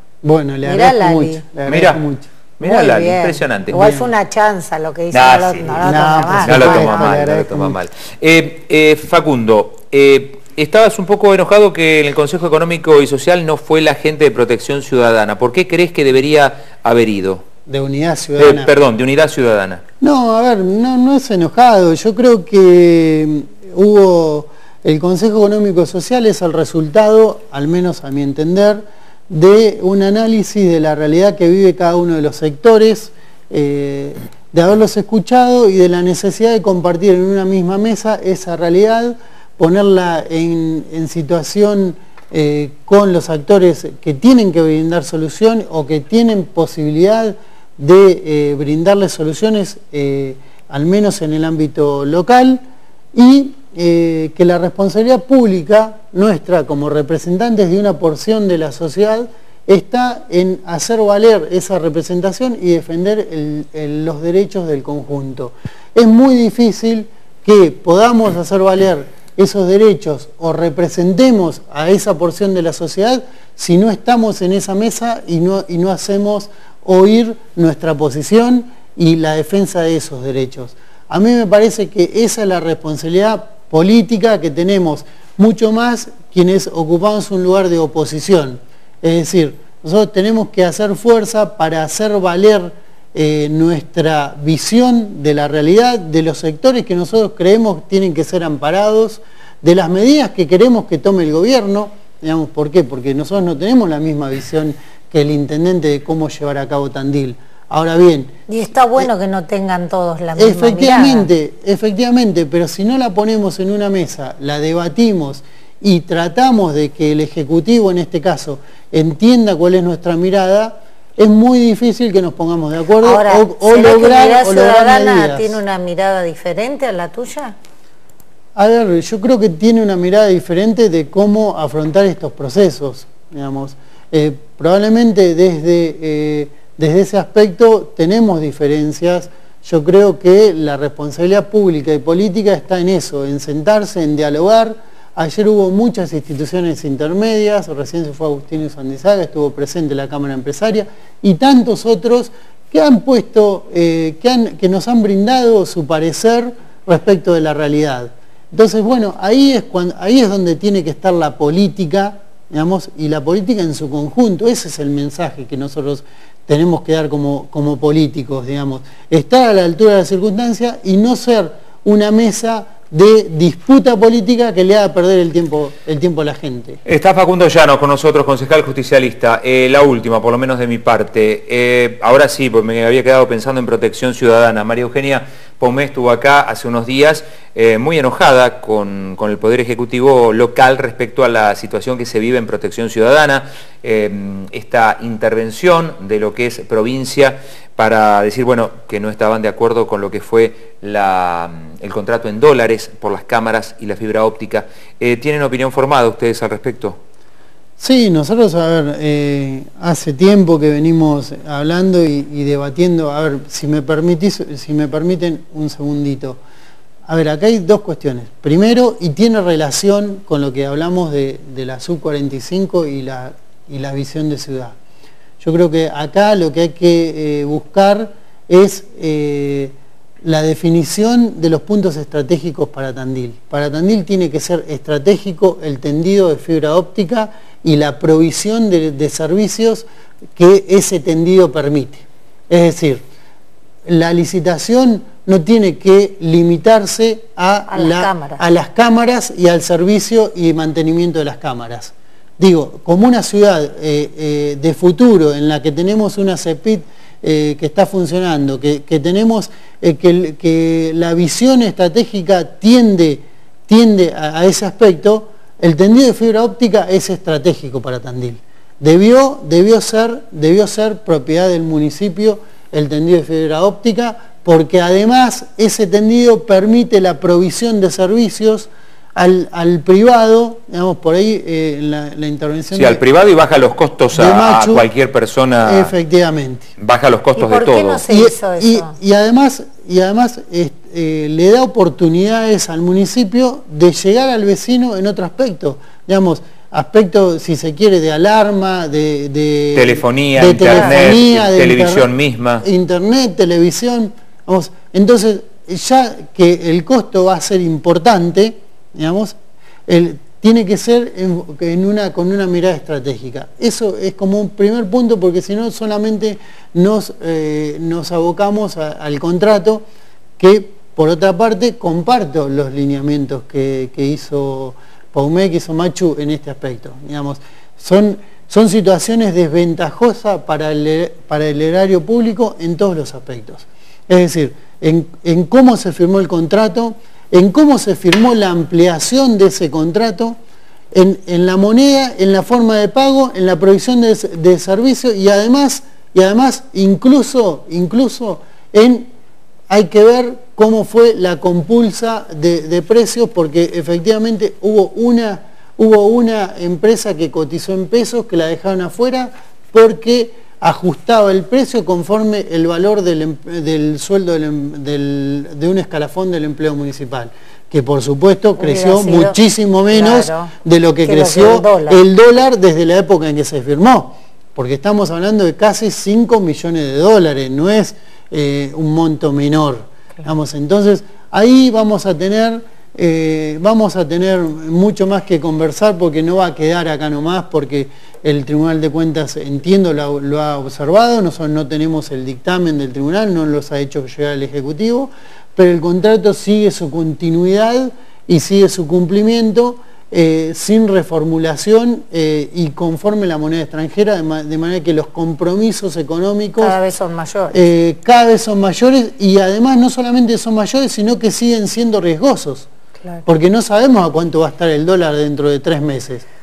Bueno, le agradezco mucho. Mira, mucho. Mira, Lali, impresionante. Igual fue una chanza lo que dice. no, lo, no, lo toma mal. No lo toma mal. Eh, eh, Facundo, eh, estabas un poco enojado que en el Consejo Económico y Social no fue la gente de Protección Ciudadana. ¿Por qué crees que debería haber ido? De Unidad Ciudadana. perdón, de Unidad Ciudadana. No, a ver, no, no es enojado. Yo creo que hubo... El Consejo Económico y Social es el resultado, al menos a mi entender, de un análisis de la realidad que vive cada uno de los sectores, eh, de haberlos escuchado y de la necesidad de compartir en una misma mesa esa realidad, ponerla en, situación eh, con los actores que tienen que brindar solución o que tienen posibilidad de eh, brindarles soluciones, al menos en el ámbito local, y eh, que la responsabilidad pública nuestra como representantes de una porción de la sociedad está en hacer valer esa representación y defender los derechos del conjunto. Es muy difícil que podamos hacer valer esos derechos o representemos a esa porción de la sociedad si no estamos en esa mesa y no, y no hacemos oír nuestra posición y la defensa de esos derechos. A mí me parece que esa es la responsabilidad política que tenemos mucho más quienes ocupamos un lugar de oposición. Es decir, nosotros tenemos que hacer fuerza para hacer valer eh, nuestra visión de la realidad, de los sectores que nosotros creemos tienen que ser amparados, de las medidas que queremos que tome el gobierno. Digamos, ¿Por qué? Porque nosotros no tenemos la misma visión que el intendente de cómo llevar a cabo Tandil. Ahora bien... Y está bueno eh, que no tengan todos la misma Efectivamente, efectivamente, pero si no la ponemos en una mesa, la debatimos y tratamos de que el Ejecutivo, en este caso, entienda cuál es nuestra mirada, es muy difícil que nos pongamos de acuerdo o, lograr, que ciudadana tiene una mirada diferente a la tuya? A ver, yo creo que tiene una mirada diferente de cómo afrontar estos procesos, digamos. Eh, probablemente desde... Eh, desde ese aspecto tenemos diferencias. Yo creo que la responsabilidad pública y política está en eso, en sentarse, en dialogar. Ayer hubo muchas instituciones intermedias, recién se fue Agustín Sandizaga, estuvo presente la Cámara Empresaria y tantos otros que han puesto, eh, que, nos han brindado su parecer respecto de la realidad. Entonces, bueno, ahí es donde tiene que estar la política, digamos, y la política en su conjunto. Ese es el mensaje que nosotros tenemos que dar como, como políticos, digamos. Estar a la altura de la circunstancia y no ser una mesa de disputa política que le haga perder el tiempo, el tiempo a la gente. Está Facundo Llano con nosotros, concejal justicialista. Eh, la última, por lo menos de mi parte. Eh, ahora sí, porque me había quedado pensando en protección ciudadana. María Eugenia Pomé estuvo acá hace unos días eh, muy enojada con, el Poder Ejecutivo local respecto a la situación que se vive en protección ciudadana, esta intervención de lo que es provincia para decir, bueno, que no estaban de acuerdo con lo que fue el contrato en dólares por las cámaras y la fibra óptica. Eh, ¿Tienen opinión formada ustedes al respecto? Sí, nosotros, a ver, eh, hace tiempo que venimos hablando y, debatiendo, a ver, si me, permitís, si me permiten un segundito. A ver, acá hay dos cuestiones. Primero, y tiene relación con lo que hablamos de, la sub-45 y la, y la visión de ciudad. Yo creo que acá lo que hay que eh, buscar es eh, la definición de los puntos estratégicos para Tandil. Para Tandil tiene que ser estratégico el tendido de fibra óptica y la provisión de, servicios que ese tendido permite. Es decir, la licitación no tiene que limitarse a, a las cámaras y al servicio y mantenimiento de las cámaras. Digo, como una ciudad eh, eh, de futuro en la que tenemos una CEPIT eh, que está funcionando, que, tenemos que, la visión estratégica tiende, tiende a, ese aspecto, el tendido de fibra óptica es estratégico para Tandil. Debió, debió, ser, debió ser propiedad del municipio el tendido de fibra óptica porque además ese tendido permite la provisión de servicios al, privado, digamos, por ahí eh, la, intervención... Sí, al privado y baja los costos a, cualquier persona. Efectivamente. Baja los costos de todo. y, además, y además eh, le da oportunidades al municipio de llegar al vecino en otro aspecto. Digamos, aspecto, si se quiere, de alarma, de... telefonía, internet, televisión misma. Internet, televisión. Vamos, entonces, ya que el costo va a ser importante, digamos, tiene que ser en, una, con una mirada estratégica. Eso es como un primer punto porque si no solamente nos, eh, nos abocamos al contrato que por otra parte comparto los lineamientos que, hizo Paumé, que hizo Machu en este aspecto. Digamos, son, son situaciones desventajosas para el, para el erario público en todos los aspectos. Es decir, en, en cómo se firmó el contrato, en cómo se firmó la ampliación de ese contrato, en, la moneda, en la forma de pago, en la provisión de, de servicio y además, y además incluso, incluso en, hay que ver cómo fue la compulsa de, precios, porque efectivamente hubo una, hubo una empresa que cotizó en pesos, que la dejaron afuera, porque ajustaba el precio conforme el valor del, em, sueldo em, de un escalafón del empleo municipal, que por supuesto creció muchísimo menos de lo que creció el dólar. desde la época en que se firmó, porque estamos hablando de casi 5 millones de dólares, no es eh, un monto menor. Vamos, entonces ahí vamos a tener eh, vamos a tener mucho más que conversar porque no va a quedar acá nomás porque el Tribunal de Cuentas, entiendo, lo, ha observado, nosotros no tenemos el dictamen del Tribunal, no los ha hecho llegar al Ejecutivo, pero el contrato sigue su continuidad y sigue su cumplimiento eh, sin reformulación eh, y conforme la moneda extranjera, de, manera que los compromisos económicos... Cada vez son mayores. cada vez son mayores y además no solamente son mayores, sino que siguen siendo riesgosos. Porque no sabemos a cuánto va a estar el dólar dentro de tres meses.